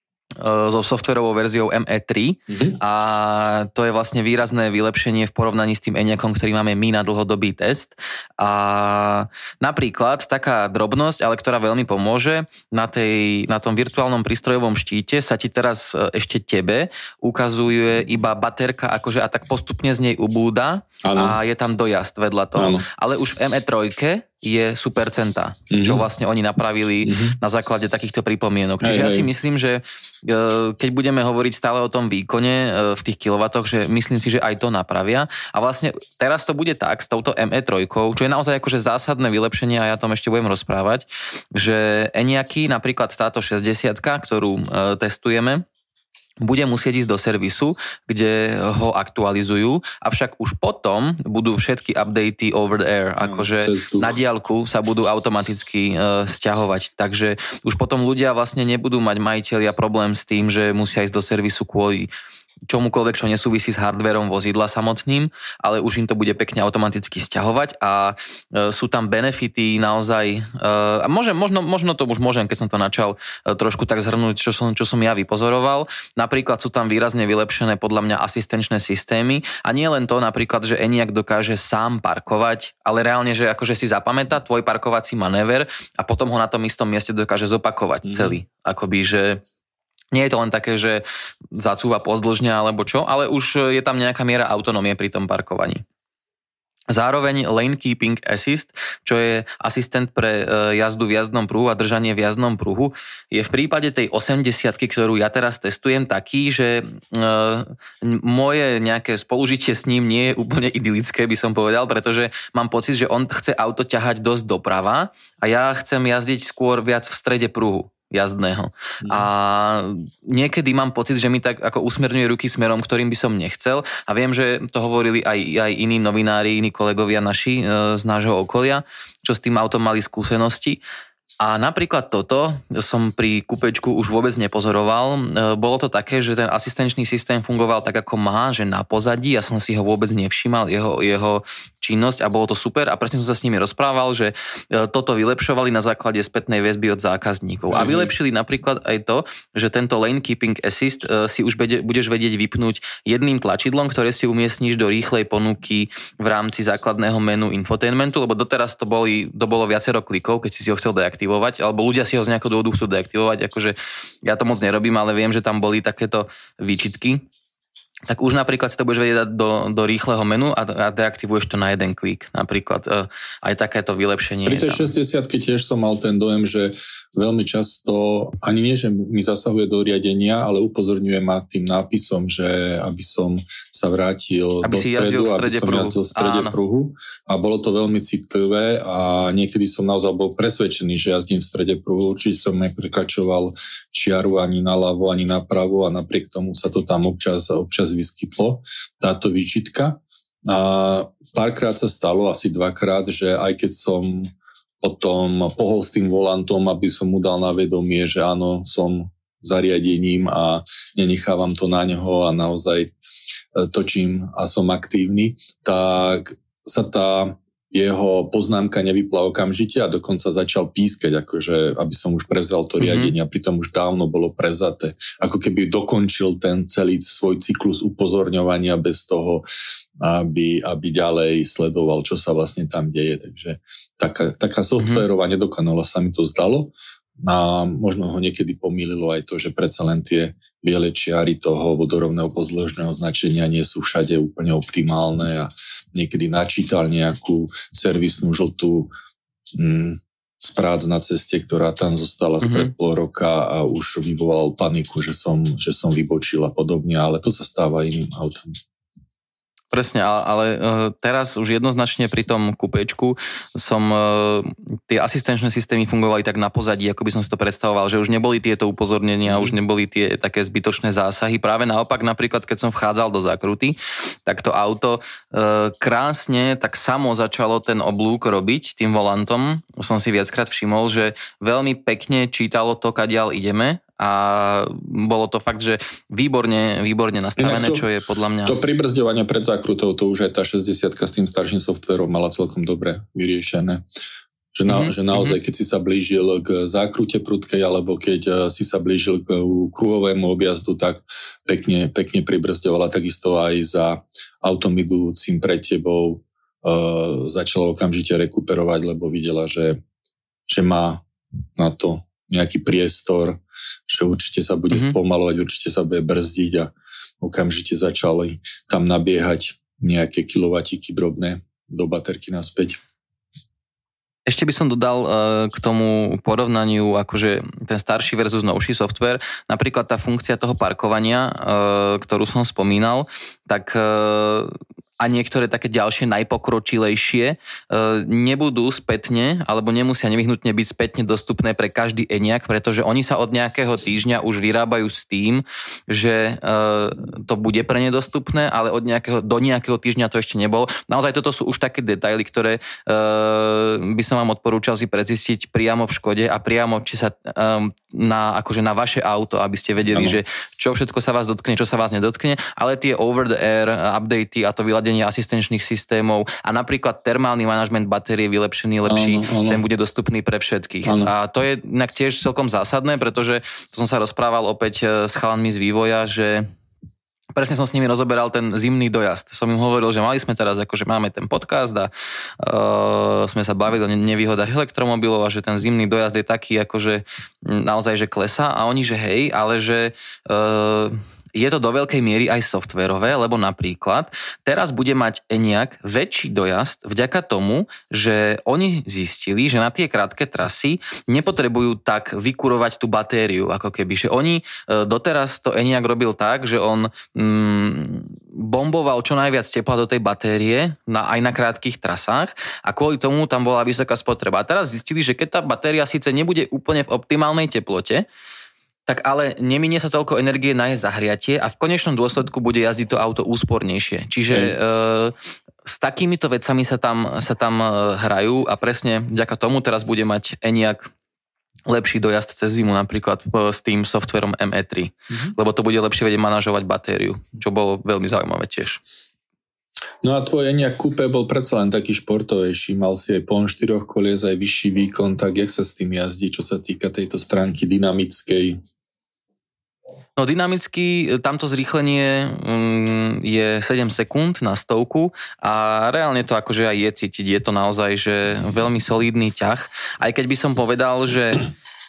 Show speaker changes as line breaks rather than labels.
so softverovou verziou ME3 mm-hmm. a to je vlastne výrazné vylepšenie v porovnaní s tým Eniakom, ktorý máme my na dlhodobý test. A napríklad taká drobnosť, ale ktorá veľmi pomôže, na, tej, na tom virtuálnom prístrojovom štíte sa ti teraz e, ešte tebe ukazuje iba baterka akože a tak postupne z nej ubúda ano. a je tam dojazd vedľa toho. Ano. Ale už v ME3 je supercenta, mm-hmm. čo vlastne oni napravili mm-hmm. na základe takýchto pripomienok. Čiže hej, ja si myslím, že e, keď budeme hovoriť stále o tom výkone e, v tých kilowatoch, že myslím si, že aj to napravia. A vlastne teraz to bude tak s touto ME3, čo je naozaj akože zásadné vylepšenie a ja tom ešte budem rozprávať, že Eniaky, napríklad táto 60 ktorú e, testujeme, bude musieť ísť do servisu, kde ho aktualizujú, avšak už potom budú všetky updaty over the air, akože na diálku sa budú automaticky uh, stiahovať. Takže už potom ľudia vlastne nebudú mať majiteľia problém s tým, že musia ísť do servisu kvôli čomukoľvek, čo nesúvisí s hardverom vozidla samotným, ale už im to bude pekne automaticky stiahovať a e, sú tam benefity naozaj, e, a môžem, možno, možno to už môžem, keď som to načal e, trošku tak zhrnúť, čo som, čo som ja vypozoroval. Napríklad sú tam výrazne vylepšené podľa mňa asistenčné systémy a nie len to napríklad, že Eniak dokáže sám parkovať, ale reálne, že akože si zapamätá tvoj parkovací manéver a potom ho na tom istom mieste dokáže zopakovať mm. celý. Akoby, že nie je to len také, že zacúva pozdĺžňa alebo čo, ale už je tam nejaká miera autonómie pri tom parkovaní. Zároveň Lane Keeping Assist, čo je asistent pre e, jazdu v jazdnom pruhu a držanie v jazdnom pruhu, je v prípade tej 80 ktorú ja teraz testujem, taký, že e, moje nejaké spolužitie s ním nie je úplne idylické, by som povedal, pretože mám pocit, že on chce auto ťahať dosť doprava a ja chcem jazdiť skôr viac v strede pruhu jazdného. Mm. A niekedy mám pocit, že mi tak ako usmerňuje ruky smerom, ktorým by som nechcel. A viem, že to hovorili aj, aj iní novinári, iní kolegovia naši e, z nášho okolia, čo s tým autom mali skúsenosti. A napríklad toto som pri kúpečku už vôbec nepozoroval. E, bolo to také, že ten asistenčný systém fungoval tak, ako má, že na pozadí, ja som si ho vôbec nevšímal, jeho, jeho činnosť a bolo to super a presne som sa s nimi rozprával, že e, toto vylepšovali na základe spätnej väzby od zákazníkov. A mhm. vylepšili napríklad aj to, že tento lane keeping assist e, si už budeš vedieť vypnúť jedným tlačidlom, ktoré si umiestníš do rýchlej ponuky v rámci základného menu infotainmentu, lebo doteraz to, boli, to bolo viacero klikov, keď si si ho chcel deaktivovať, alebo ľudia si ho z nejakého dôvodu chcú deaktivovať, akože ja to moc nerobím, ale viem, že tam boli takéto výčitky tak už napríklad si to budeš vedieť dať do, do rýchleho menu a, a deaktivuješ to na jeden klik. Napríklad e, aj takéto vylepšenie.
Pri tej 60 tiež som mal ten dojem, že veľmi často, ani nie, že mi zasahuje do riadenia, ale upozorňuje ma tým nápisom, že aby som sa vrátil
aby
do stredu,
aby
som jazdil v strede Áno. pruhu. A bolo to veľmi citlivé a niekedy som naozaj bol presvedčený, že jazdím v strede pruhu. Určite som neprekračoval čiaru ani naľavo, ani napravo a napriek tomu sa to tam občas, občas vyskytlo, táto výčitka. A párkrát sa stalo, asi dvakrát, že aj keď som potom pohol s tým volantom, aby som mu dal na vedomie, že áno, som zariadením a nenechávam to na neho a naozaj e, točím a som aktívny, tak sa tá jeho poznámka nevypla okamžite a dokonca začal pískať, akože, aby som už prevzal to mhm. riadenie mm-hmm. a pritom už dávno bolo prezaté. Ako keby dokončil ten celý svoj cyklus upozorňovania bez toho, aby, aby ďalej sledoval, čo sa vlastne tam deje. Takže taká, taká mhm. softvérová mm-hmm. nedokonalosť sa mi to zdalo a možno ho niekedy pomýlilo aj to, že predsa len tie biele čiary toho vodorovného pozdĺžného značenia nie sú všade úplne optimálne a niekedy načítal nejakú servisnú žltú mm, sprác na ceste, ktorá tam zostala mm-hmm. spred pol roka a už vyvolal paniku, že som, že som vybočil a podobne, ale to sa stáva iným autom.
Presne, ale, ale teraz už jednoznačne pri tom kúpečku som, e, tie asistenčné systémy fungovali tak na pozadí, ako by som si to predstavoval, že už neboli tieto upozornenia, už mhm. neboli tie také zbytočné zásahy. Práve naopak, napríklad, keď som vchádzal do zákruty, tak to auto e, krásne tak samo začalo ten oblúk robiť tým volantom. Som si viackrát všimol, že veľmi pekne čítalo to, kadiaľ ideme a bolo to fakt, že výborne, výborne nastavené, to, čo je podľa mňa...
To pribrzďovanie pred zákrutou, to už aj tá 60 s tým starším softverom mala celkom dobre vyriešené. Že, na, mm-hmm. že naozaj, keď si sa blížil k zákrute prudkej, alebo keď eh, si sa blížil k kruhovému objazdu, tak pekne, pekne pribrzďovala takisto aj za autom idúcim pred tebou. Uh, začala okamžite rekuperovať, lebo videla, že, že má na to nejaký priestor, že určite sa bude mm-hmm. spomalovať, určite sa bude brzdiť a okamžite začali tam nabiehať nejaké kilovatíky drobné do baterky naspäť.
Ešte by som dodal uh, k tomu porovnaniu akože ten starší versus novší software. Napríklad tá funkcia toho parkovania, uh, ktorú som spomínal, tak uh, a niektoré také ďalšie najpokročilejšie e, nebudú spätne alebo nemusia nevyhnutne byť spätne dostupné pre každý ENIAC, pretože oni sa od nejakého týždňa už vyrábajú s tým, že e, to bude pre ne dostupné, ale od nejakého, do nejakého týždňa to ešte nebolo. Naozaj toto sú už také detaily, ktoré e, by som vám odporúčal si prezistiť priamo v Škode a priamo či sa na, akože na vaše auto, aby ste vedeli, ano. že čo všetko sa vás dotkne, čo sa vás nedotkne, ale tie over the air updaty a to vyladenie nasadenie asistenčných systémov a napríklad termálny manažment batérie vylepšený, lepší, áno, áno. ten bude dostupný pre všetkých. Áno. A to je inak tiež celkom zásadné, pretože som sa rozprával opäť e, s chalanmi z vývoja, že presne som s nimi rozoberal ten zimný dojazd. Som im hovoril, že mali sme teraz, akože máme ten podcast a uh, sme sa bavili o nevýhodách elektromobilov a že ten zimný dojazd je taký, akože naozaj, že klesa a oni, že hej, ale že uh, je to do veľkej miery aj softverové, lebo napríklad teraz bude mať ENIAC väčší dojazd vďaka tomu, že oni zistili, že na tie krátke trasy nepotrebujú tak vykurovať tú batériu, ako keby, že oni e, doteraz to ENIAC robil tak, že on mm, bomboval čo najviac tepla do tej batérie na, aj na krátkých trasách a kvôli tomu tam bola vysoká spotreba. A teraz zistili, že keď tá batéria síce nebude úplne v optimálnej teplote, tak ale neminie sa toľko energie na jej zahriatie a v konečnom dôsledku bude jazdiť to auto úspornejšie. Čiže e, s takýmito vecami sa tam, sa tam e, hrajú a presne vďaka tomu teraz bude mať ENIAC lepší dojazd cez zimu napríklad e, s tým softverom ME3, mm-hmm. lebo to bude lepšie vedieť manažovať batériu, čo bolo veľmi zaujímavé tiež.
No a tvoj Eniak Coupe bol predsa len taký športovejší, mal si aj pon 4 kolies, aj vyšší výkon, tak jak sa s tým jazdí, čo sa týka tejto stránky dynamickej?
No dynamicky tamto zrýchlenie mm, je 7 sekúnd na stovku a reálne to akože aj je cítiť. Je to naozaj, že veľmi solidný ťah. Aj keď by som povedal, že